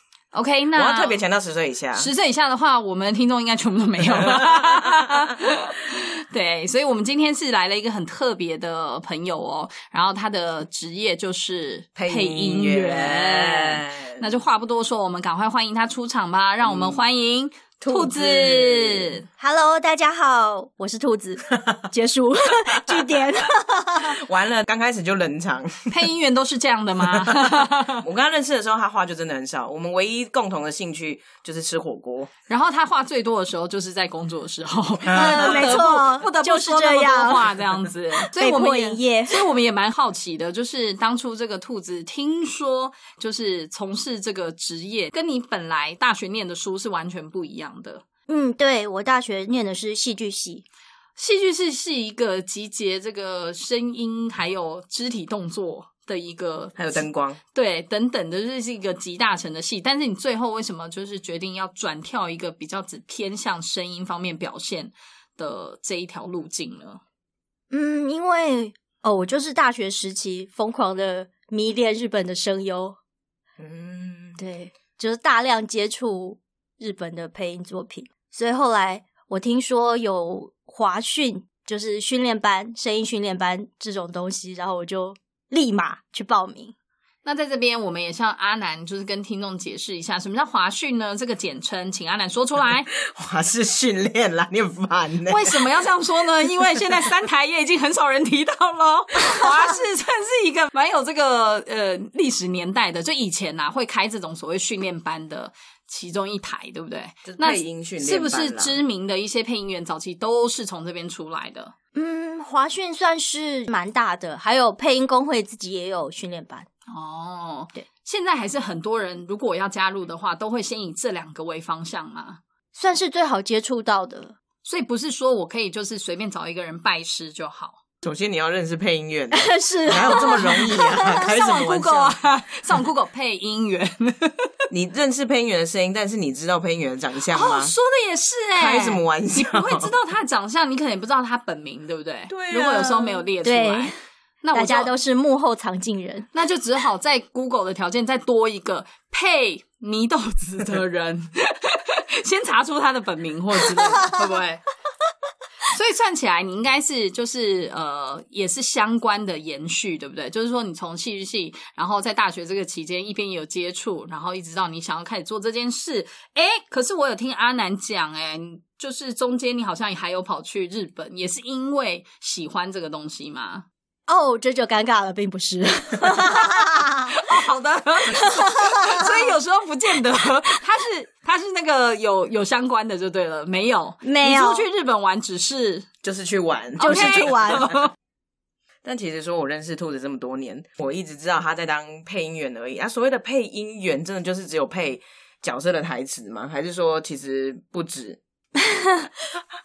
OK，我那要特别强调十岁以下。十岁以下的话，我们听众应该全部都没有 了。对，所以我们今天是来了一个很特别的朋友哦，然后他的职业就是配音员。那就话不多说，我们赶快欢迎他出场吧，让我们欢迎兔嗯兔子子。 Hello，大家好，我是兔子。结束 据点， 完了，刚开始就冷 场。配音员都是这样的 吗？我跟他认识的时候，他话就真的很少。我们唯一共同的兴趣就是吃火锅。然后他话最多的时候就是在工作的时候， 嗯没错不得不就是说那这么多样话这样子，所以被我们迫也营业所以我们也蛮好奇的，就是当初这个兔子听说就是从事这个职业，跟你本来大学念的书是完全不一样的。嗯，对我大学念的是戏剧系，戏剧是是一个集结这个声音还有肢体动作的一个，还有灯光，对等等的，这是一个集大成的戏。但是你最后为什么就是决定要转跳一个比较只偏向声音方面表现的这一条路径呢？嗯，因为哦，我就是大学时期疯狂的迷恋日本的声优，嗯，对，就是大量接触日本的配音作品，所以后来我听说有华训，就是训练班、声音训练班这种东西，然后我就立马去报名。那在这边，我们也向阿南就是跟听众解释一下，什么叫华讯呢？这个简称，请阿南说出来。华是训练啦，你很烦呢、为什么要这样说呢？因为现在三台也已经很少人提到喽。华视算是一个蛮有这个呃历史年代的，就以前呐、会开这种所谓训练班的其中一台，对不对就是？那配音训练是不是班啦知名的一些配音员早期都是从这边出来的？嗯，华讯算是蛮大的，还有配音工会自己也有训练班。哦，对，现在还是很多人如果要加入的话，都会先以这两个为方向嘛。算是最好接触到的。所以不是说我可以就是随便找一个人拜师就好，首先你要认识配音员，啊但是哪有这么容易 啊？ 开什上么网玩 Google 笑？啊，上网 Google 配音员。你认识配音员的声音，但是你知道配音员的长相吗？哦，说的也是哎、开什么玩笑？不会知道他的长相，你可能也不知道他本名，对不对？对啊如果有时候没有列出来对，那我大就家都是幕后藏镜人，那就只好在 Google 的条件再多一个配泥豆子的人， 先查出他的本名或之类的，会不会？所以算起来，你应该是就是呃，也是相关的延续，对不对？就是说，你从戏剧系，然后在大学这个期间，一边也有接触，然后一直到你想要开始做这件事。诶，可是我有听阿南讲、诶，你就是中间你好像还有跑去日本，也是因为喜欢这个东西吗？哦，这就尴尬了，并不是。哦，好 的。所以有时候不见得，他是他是那个有有相关的就对了，没有没有你出去日本玩只是就是去玩，就是 OK 去玩但其实说我认识兔子这么多年，我一直知道他在当配音员而已。啊，所谓的配音员，真的就是只有配角色的台词吗？还是说其实不止？